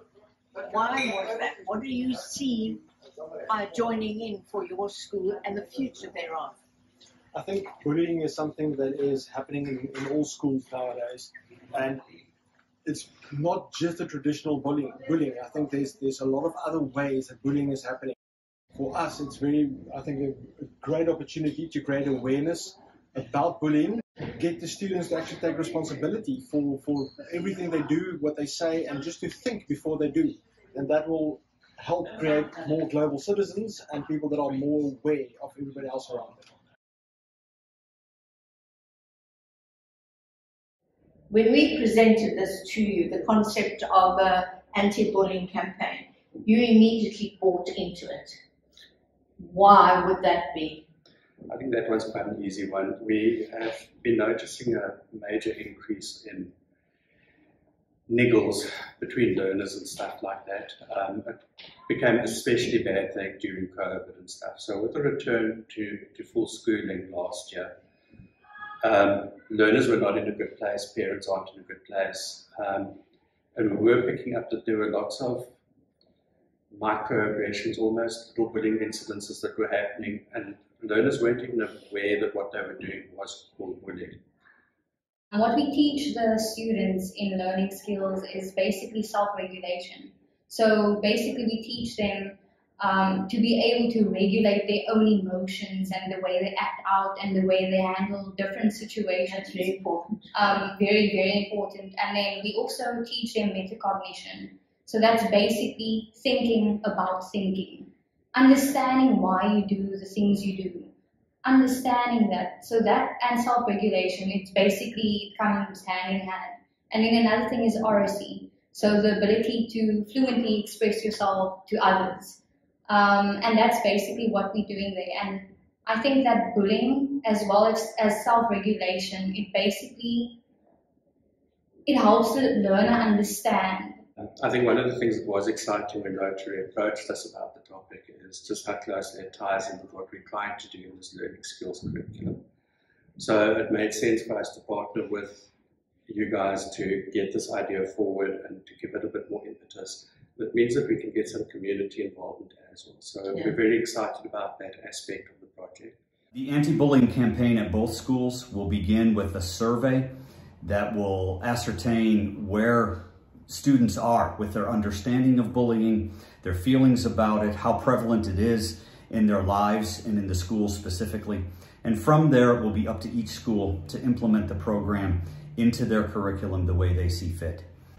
Why was that? What do you see by joining in for your school and the future thereof? I think bullying is something that is happening in, in all schools nowadays, and it's not just the traditional bullying. Bullying. I think there's there's a lot of other ways that bullying is happening. For us, it's very, I think, a great opportunity to create awareness about bullying, get the students to actually take responsibility for, for everything they do, what they say, and just to think before they do. And that will help create more global citizens and people that are more aware of everybody else around them. When we presented this to you, the concept of an anti-bullying campaign, you immediately bought into it. Why would that be? I think that one's quite an easy one. We have been noticing a major increase in niggles between learners and stuff like that. Um, it became especially bad thing during COVID and stuff. So with the return to, to full schooling last year, um, learners were not in a good place, parents aren't in a good place. Um, and we were picking up that there were lots of microaggressions, almost little bullying incidences that were happening, and learners weren't even aware that what they were doing was called bullying. And what we teach the students in learning skills is basically self-regulation. So basically we teach them um, to be able to regulate their own emotions and the way they act out and the way they handle different situations. That's very important. Um, very, very important. And then we also teach them metacognition. So that's basically thinking about thinking, understanding why you do the things you do, understanding that. So that and self-regulation, it's basically comes hand in hand. And then another thing is oracy. So the ability to fluently express yourself to others. Um, and that's basically what we're doing there. And I think that bullying as well as, as self-regulation, it basically, it helps the learner understand I think one of the things that was exciting when Rotary approached us about the topic is just how closely it ties in with what we're trying to do in this learning skills curriculum. So it made sense for us to partner with you guys to get this idea forward and to give it a bit more impetus. It means that we can get some community involvement as well. So yeah. we're very excited about that aspect of the project. The anti-bullying campaign at both schools will begin with a survey that will ascertain where students are with their understanding of bullying, their feelings about it, how prevalent it is in their lives and in the school specifically. And from there, it will be up to each school to implement the program into their curriculum the way they see fit.